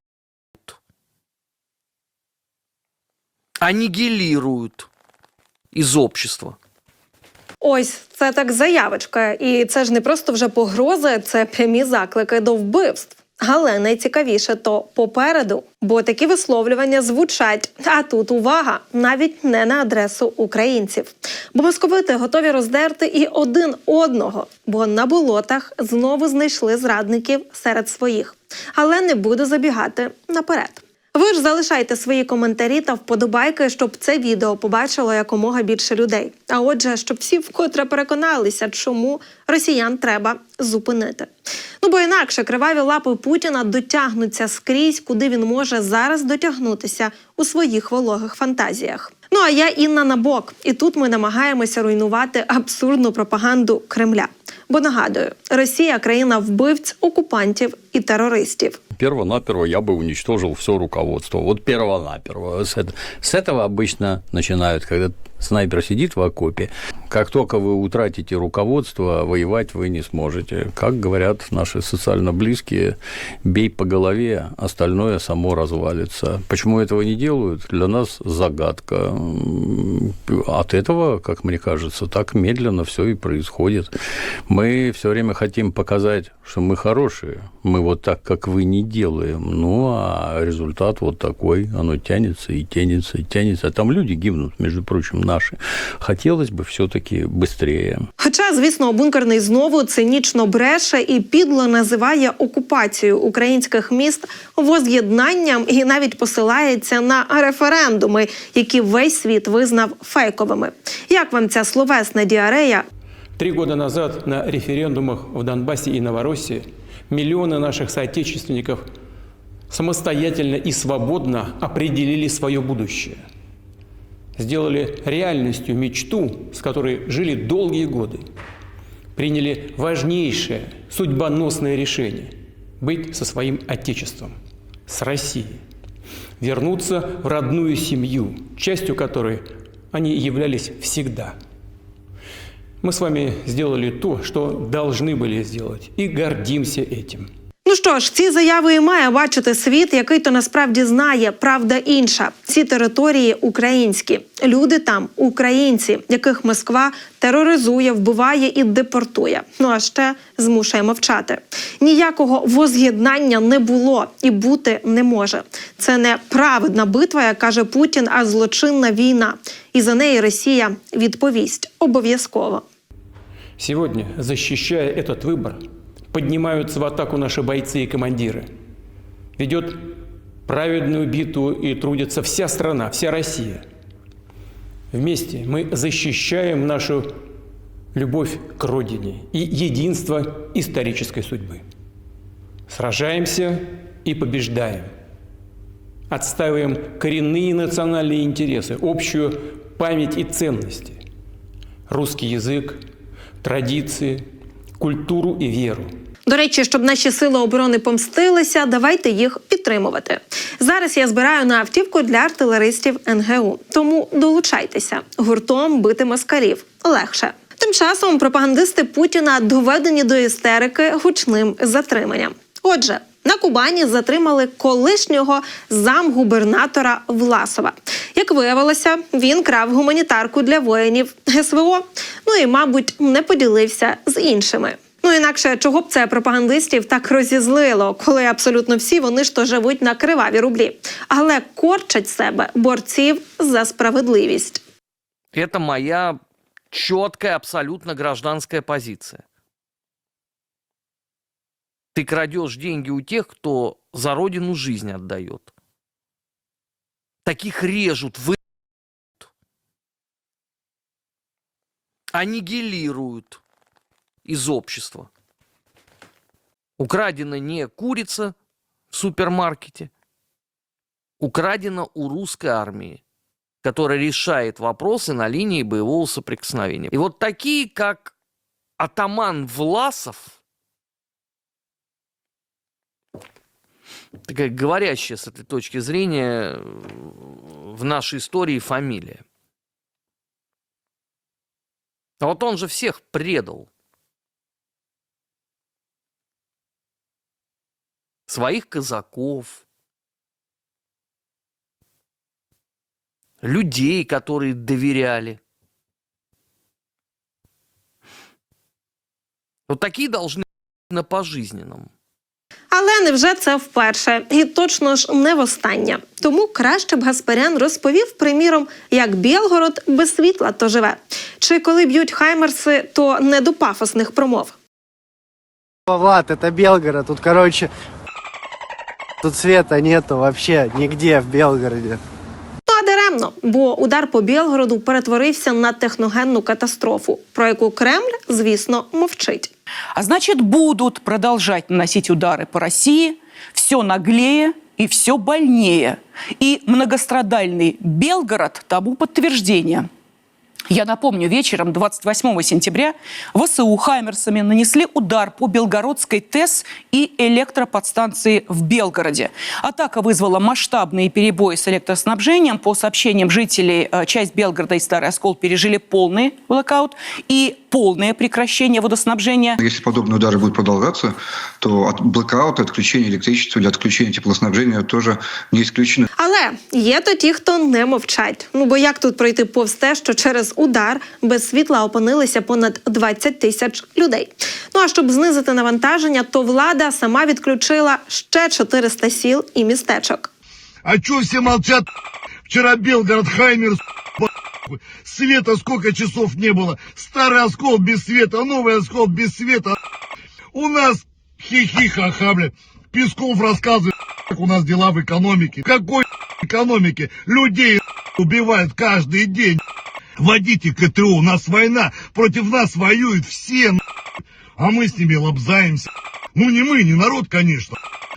аннигилируют из общества. Ось це так заявочка, і це ж не просто вже погрози, це прямі заклики до вбивств. Але найцікавіше то попереду, бо такі висловлювання звучать. А тут увага навіть не на адресу українців. Бо московити готові роздерти і один одного, бо на болотах знову знайшли зрадників серед своїх. Але не буду забігати наперед. Ви ж залишайте свої коментарі та вподобайки, щоб це відео побачило якомога більше людей. А отже, щоб всі вкотре переконалися, чому росіян треба зупинити. Ну бо інакше криваві лапи Путіна дотягнуться скрізь, куди він може зараз дотягнутися у своїх вологих фантазіях. Ну а я Інна Набок, і тут ми намагаємося руйнувати абсурдну пропаганду Кремля. Бо нагадую, Росія країна вбивць, окупантів і терористів. Перво-наперво я би уничтожил все руководство. От перво-наперво. С, с обычно начинают, когда снайпер сидит в окопі. Как только вы утратите руководство, воювати ви не зможете. Как говорят наши социально близкие, бей по голове, остальное само развалится. Почему этого не делают, для нас загадка. От этого, как мне кажется, так медленно все и происходит. Мы все время хотим показать, что мы хорошие. Мы вот так, как вы, не делаем. Ну, а результат вот такой. Оно тянется и тянется и тянется. А там люди гибнут, между прочим, наши. Хотелось бы все-таки быстрее. Хоча, звісно, бункерний знову цинічно бреше і підло називає окупацію українських міст воз'єднанням і навіть посилається на референдуми, які весь світ визнав фейковими. Як вам ця словесна діарея? Три года назад на референдумах в Донбассе и Новороссии миллионы наших соотечественников самостоятельно и свободно определили свое будущее. Сделали реальностью мечту, с которой жили долгие годы. Приняли важнейшее, судьбоносное решение – быть со своим Отечеством, с Россией. Вернуться в родную семью, частью которой они являлись всегда – мы с вами сделали то, что должны были сделать, и гордимся этим. Ну що ж, ці заяви і має бачити світ, який то насправді знає. Правда інша. Ці території українські. Люди там українці, яких Москва тероризує, вбиває і депортує. Ну а ще змушує мовчати. Ніякого воз'єднання не було і бути не може. Це не праведна битва, як каже Путін, а злочинна війна. І за неї Росія відповість обов'язково. Сегодня, защищая этот выбор, поднимаются в атаку наши бойцы и командиры. Ведет праведную битву и трудится вся страна, вся Россия. Вместе мы защищаем нашу любовь к Родине и единство исторической судьбы. Сражаемся и побеждаем. Отстаиваем коренные национальные интересы, общую память и ценности. Русский язык, традиции, культуру и веру. До речі, щоб наші сили оборони помстилися, давайте їх підтримувати. Зараз я збираю на автівку для артилеристів НГУ. Тому долучайтеся гуртом бити москалів легше. Тим часом пропагандисти Путіна доведені до істерики гучним затриманням. Отже. На Кубані затримали колишнього замгубернатора Власова. Як виявилося, він крав гуманітарку для воїнів СВО. Ну і, мабуть, не поділився з іншими. Ну інакше чого б це пропагандистів так розізлило, коли абсолютно всі вони ж то живуть на криваві рублі, але корчать себе борців за справедливість. Це моя чітка, абсолютно гражданська позиція. Ти крадеш деньги у тих, хто за родину жизнь віддає. Таких режуть, вы аннигилируют. Из общества. Украдена не курица в супермаркете, украдена у русской армии которая решает вопросы на линии боевого соприкосновения. И вот такие, как атаман Власов, такая говорящая с этой точки зрения э, в нашей истории фамилия. А вот он же всех предал. своих казаков, людей, которые доверяли. От такі должны на пожизненому. Але невже це вперше, і точно ж не востаннє. Тому краще б Гаспарян розповів, приміром, як Білгород без світла то живе. Чи коли б'ють хаймерси, то не до пафосних промов. Павлад, це Білгород. Тут коротше тут света нету вообще нигде в Белгороде. Ну а даремно, бо удар по Білгороду перетворився на техногенну катастрофу, про яку Кремль, звісно, мовчить. А значит, будут продолжать наносить удары по России все наглее и все больнее. И многострадальный Белгород тому подтверждение. Я напомню, вечером 28 сентября ВСУ «Хаймерсами» нанесли удар по Белгородской ТЭС и электроподстанции в Белгороде. Атака вызвала масштабные перебои с электроснабжением. По сообщениям жителей, э, часть Белгорода и Старый Оскол пережили полный блокаут и полное прекращение водоснабжения. Если подобные удары будут продолжаться, то от блокаута, отключения электричества или отключения теплоснабжения тоже не исключено. Але є то ті, хто не мовчать. Ну бо як тут пройти повз те, що через удар без світла опинилися понад 20 тисяч людей. Ну а щоб знизити навантаження, то влада сама відключила ще 400 сіл і містечок. А чо всі молчать? Вчора Белгород, Хаймер, света сколько часов не было. Старый оскол без света, новый оскол без света. У нас хихиха, блядь. Песков рассказывает, как у нас дела в экономике. Какой экономике? Людей убивают каждый день. Водите КТО, у нас война, против нас воюют все, а мы с ними лобзаемся. Ну не мы, не народ, конечно,